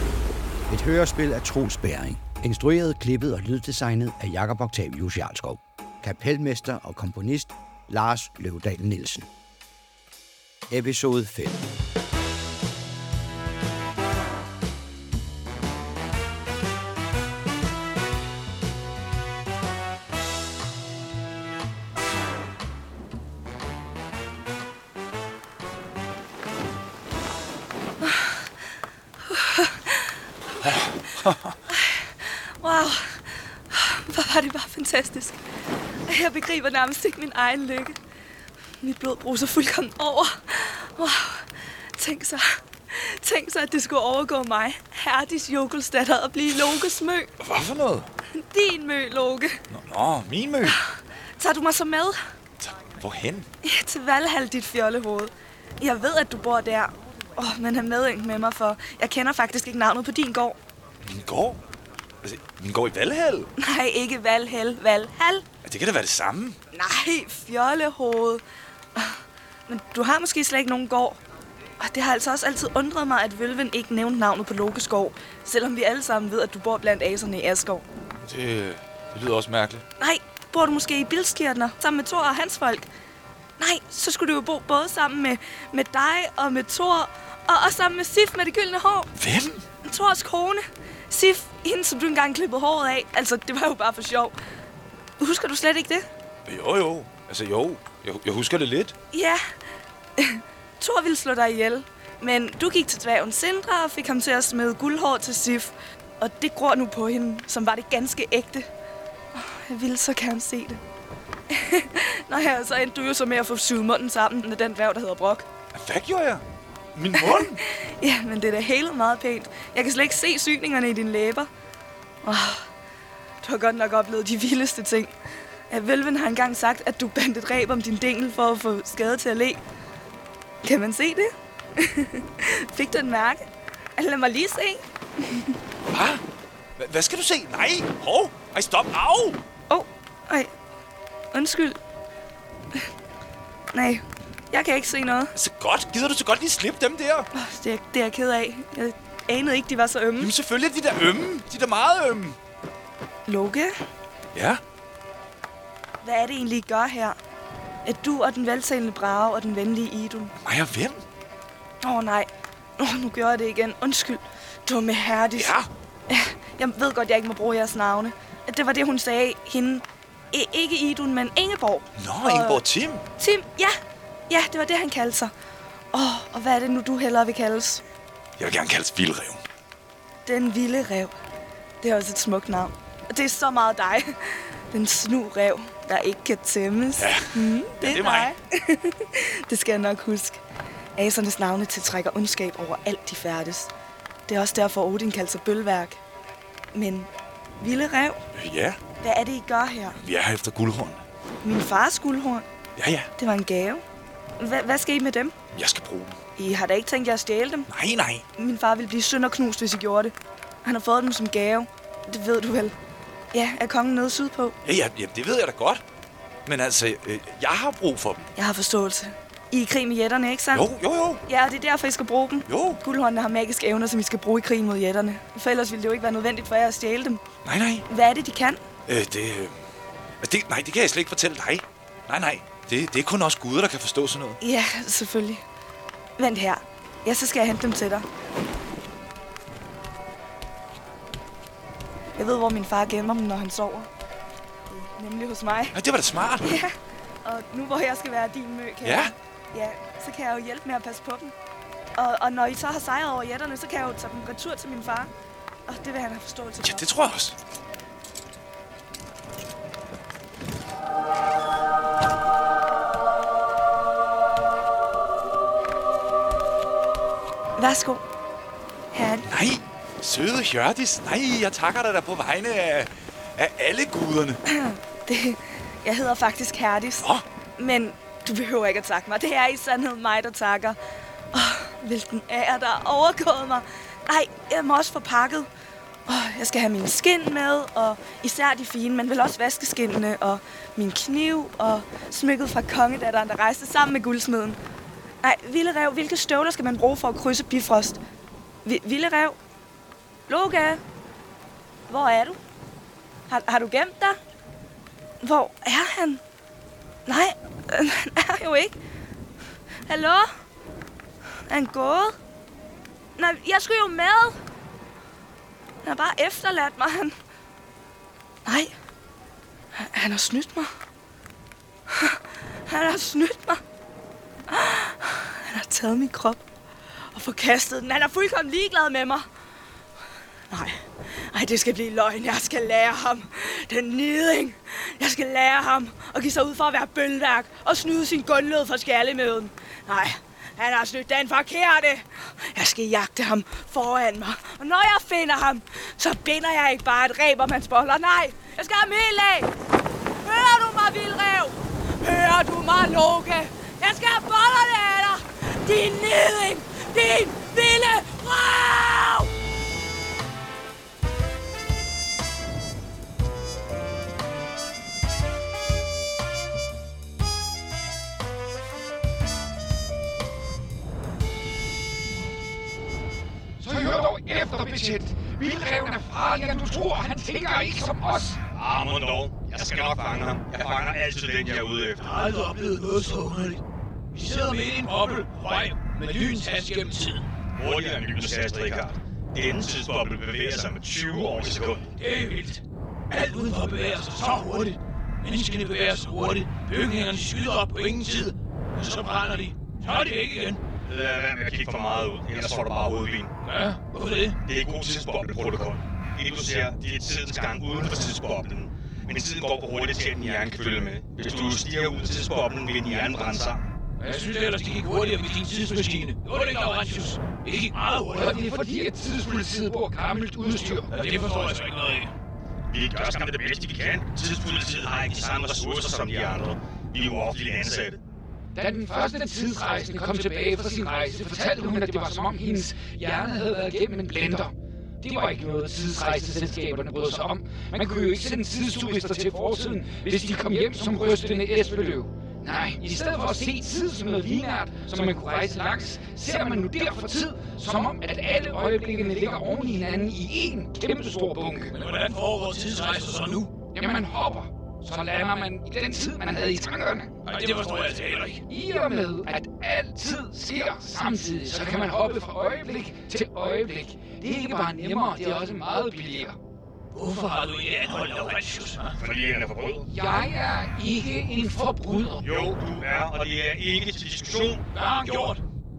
Et hørespil af Troels Bæring. Instrueret, klippet og lyddesignet af Jakob Octavius Jarlskov. Kapelmester og komponist Lars Løvdal Nielsen. Episode 5. Wow, hvor var det bare fantastisk. Jeg begriber nærmest ikke min egen lykke. Mit blod bruser fuldkommen over. Wow, tænk så. Tænk så, at det skulle overgå mig. Herdis jokelstatter og blive Lokes mø. Hvad for noget? Din mø, Loke. Nå, nå min mø. Tager du mig så med? Ta- Hvorhen? Ja, til Valhall, dit fjollehoved. Jeg ved, at du bor der. Åh, oh, men have medynk med mig, for jeg kender faktisk ikke navnet på din gård. Min gård? Altså, min gård i Valhall? Nej, ikke Valhall, Valhall. Ja, Det kan da være det samme. Nej, fjollehoved. Men du har måske slet ikke nogen gård. Og det har altså også altid undret mig, at Vølven ikke nævnte navnet på Lokeskov, selvom vi alle sammen ved, at du bor blandt aserne i Askov. Det, det lyder også mærkeligt. Nej, bor du måske i Bilskirtner, sammen med Thor og hans folk? Nej, så skulle du jo bo både sammen med, med dig og med Thor, og også sammen med Sif med det gyldne hår. Hvem? Thors kone. Sif, hende som du engang klippede håret af. Altså, det var jo bare for sjov. Husker du slet ikke det? Jo, jo. Altså, jo. Jeg, jeg husker det lidt. Ja. Thor ville slå dig ihjel. Men du gik til dvæven Sindra og fik ham til at smide guldhår til Sif. Og det gror nu på hende, som var det ganske ægte. Åh, Jeg ville så gerne se det. Nå ja, så endte du jo så med at få syet munden sammen med den dværg, der hedder Brok. Hvad gjorde jeg? Min mund? Ja, men det er da helt meget pænt. Jeg kan slet ikke se sygningerne i dine læber. Oh, du har godt nok oplevet de vildeste ting. At Vølven har engang sagt, at du bandt et ræb om din dingel for at få skade til at le. Kan man se det? Fik du en mærke? Altså, Lad mig lige se. Hvad? Hva- Hvad skal du se? Nej! Hov! Ej, stop! Au! Åh, oh, ej. Undskyld. Nej, jeg kan ikke se noget. Altså, godt. Gider du så godt lige slippe dem der? Åh, Det er, det er jeg ked af. Jeg anede ikke, de var så ømme. Jamen, selvfølgelig er de der ømme. De er der meget ømme. Loke? Ja. Hvad er det egentlig, I gør her? At du og den veltalende Brage og den venlige Idun. Mig og hvem? Åh oh, nej. Åh, oh, nu gør jeg det igen. Undskyld. Dumme Herdis. Ja. Ja, Jeg ved godt, jeg ikke må bruge jeres navne. Det var det, hun sagde. Hende. I, ikke Idun, men Ingeborg. Nå, Og- Ingeborg Tim. Tim, ja. Ja, det var det, han kaldte sig. Åh, oh, og hvad er det nu, du hellere vil kaldes? Jeg vil gerne kaldes Vildreven. Den vilde rev. Det er også et smukt navn. Og det er så meget dig. Den snu rev, der ikke kan tæmmes. Ja. Mm, det, det er mig. dig. det skal jeg nok huske. Asernes navne tiltrækker ondskab over alt, de færdes. Det er også derfor, Odin kalder sig bølværk. Men, vilde rev, Øh, Ja, hvad er det, I gør her? vi er her efter guldhorn. Min fars guldhorn, Ja, ja. det var en gave. Hva- hvad skal I med dem? Jeg skal bruge dem. I har da ikke tænkt jer at stjæle dem? Nej, nej. Min far ville blive sønderknust, hvis I gjorde det. Han har fået dem som gave. Det ved du vel. Ja, er kongen nede sydpå? Ja, ja, ja, det ved jeg da godt. Men altså, øh, jeg har brug for dem. Jeg har forståelse. I er i krig med jætterne, ikke sandt? Jo, jo, jo. Ja, og det er derfor, I skal bruge dem. Jo. Guldhåndene har magiske evner, som I skal bruge i krigen mod jætterne. For ellers ville det jo ikke være nødvendigt for jer at stjæle dem. Nej, nej. Hvad er det, de kan? Øh, det, øh, altså, det, nej, det kan jeg slet ikke fortælle dig. Nej, nej. Det, det er kun os guder, der kan forstå sådan noget. Ja, selvfølgelig. Vent her. Ja, så skal jeg hente dem til dig. Jeg ved, hvor min far gemmer dem, når han sover. Nemlig hos mig. Nej, det var da smart. Ja, og nu hvor jeg skal være din mø, kan Ja. jeg, ja, så kan jeg jo hjælpe med at passe på dem. Og, og når I så har sejret over jætterne, så kan jeg jo tage dem retur til min far. Og det vil han have forståelse for. Ja, det tror jeg også. Værsgo. Herre, Nej, søde Hjørdis. Nej, jeg takker dig da på vegne af, af alle guderne. det, jeg hedder faktisk Herdis. Nå, Men du behøver ikke at takke mig. Det er i sandhed mig, der takker. Oh, hvilken ære, der har overgået mig. Nej, jeg må også få pakket. Oh, jeg skal have mine skind med, og især de fine, men vel også vaskeskindene, og min kniv, og smykket fra kongedatteren, der rejste sammen med guldsmeden. Nej, Ville Rev, hvilke støvler skal man bruge for at krydse Bifrost? Vi- Ville Rev? Loga? Hvor er du? Har, har du gemt dig? Hvor er han? Nej, han er jo ikke. Hallo? Er han gået? Nej, jeg skulle jo med. Han har bare efterladt mig. Han... Nej, han han har snydt mig. Han har snydt mig. Han har taget min krop og forkastet den. Han er fuldkommen ligeglad med mig. Nej, nej, det skal blive løgn. Jeg skal lære ham. Den niding. Jeg skal lære ham at give sig ud for at være bølværk og snyde sin gundlød for skallemøden. Nej, han har snydt den forkerte. Jeg skal jagte ham foran mig. Og når jeg finder ham, så binder jeg ikke bare et reb om hans boller. Nej, jeg skal have ham helt af. Hører du mig, vildrev? Hører du mig, Loke? Jeg skal have bollerne af dig. Din niding. Din vilde røv. Så hør dog efter, betjent. Vildreven er farlig, og du tror, han tænker ikke som os. Ah, må dog. Jeg skal nok fange ham. Jeg fanger altid den, jeg er ude efter. har aldrig oplevet noget så underligt. Vi sidder midt i en boble, høj, med lynens hast gennem tiden. Hurtigere end Lynasast, Richard. Denne tidsboble bevæger sig med 20 år i sekundet. Det er vildt. Alt udenfor bevæger sig så hurtigt. Menneskene bevæger sig hurtigt. Bygningerne skyder op på ingen tid. Og så brænder de. Så er de væk igen. Lad være med at kigge for meget ud, ellers får du bare hovedvin. Ja, hvorfor det? Det er god tidsbobleprotokol. Det du ser, det er tidens gang uden for tidsboblen. Men tiden går på hurtigt til, at din hjerne kan følge med. Hvis du stiger ud til tidsboblen, vil din hjerne brænde sammen. Og Jeg synes ellers, det gik hurtigere med din tidsmaskine. Det var det ikke, Laurentius. Det gik meget Og hurtigere. det er fordi, at tidspolitiet bruger gammelt udstyr. Ja, det forstår jeg så ikke noget af. Vi gør skam det bedste, vi kan. Tidspolitiet har ikke de samme ressourcer som de andre. Vi er jo offentlige ansatte. Da den første tidsrejsende kom tilbage fra sin rejse, fortalte hun, at det var som om hendes hjerne havde været gennem en blender. Det var ikke noget, tidsrejseselskaberne brød sig om. Man kunne jo ikke sende tidsturister til fortiden, hvis de kom hjem som rystende esbeløv. Nej, i stedet for at se tid som noget linært, som man kunne rejse langs, ser man nu derfor tid, som om at alle øjeblikkene ligger oven i hinanden i én kæmpe stor bunke. Men hvordan foregår tidsrejser så nu? Jamen, man hopper, så lander man i den tid, man havde i tankerne. Nej, det forstår jeg altså heller ikke. I og med, at altid sker samtidig, så kan man hoppe fra øjeblik til øjeblik. Det er ikke bare nemmere, det er også meget billigere. Hvorfor har du ikke anholdt Laurentius? hva'? Fordi han er forbryder. Jeg er ikke en forbryder. Jo, du er, og det er ikke til diskussion. Hvad har han gjort?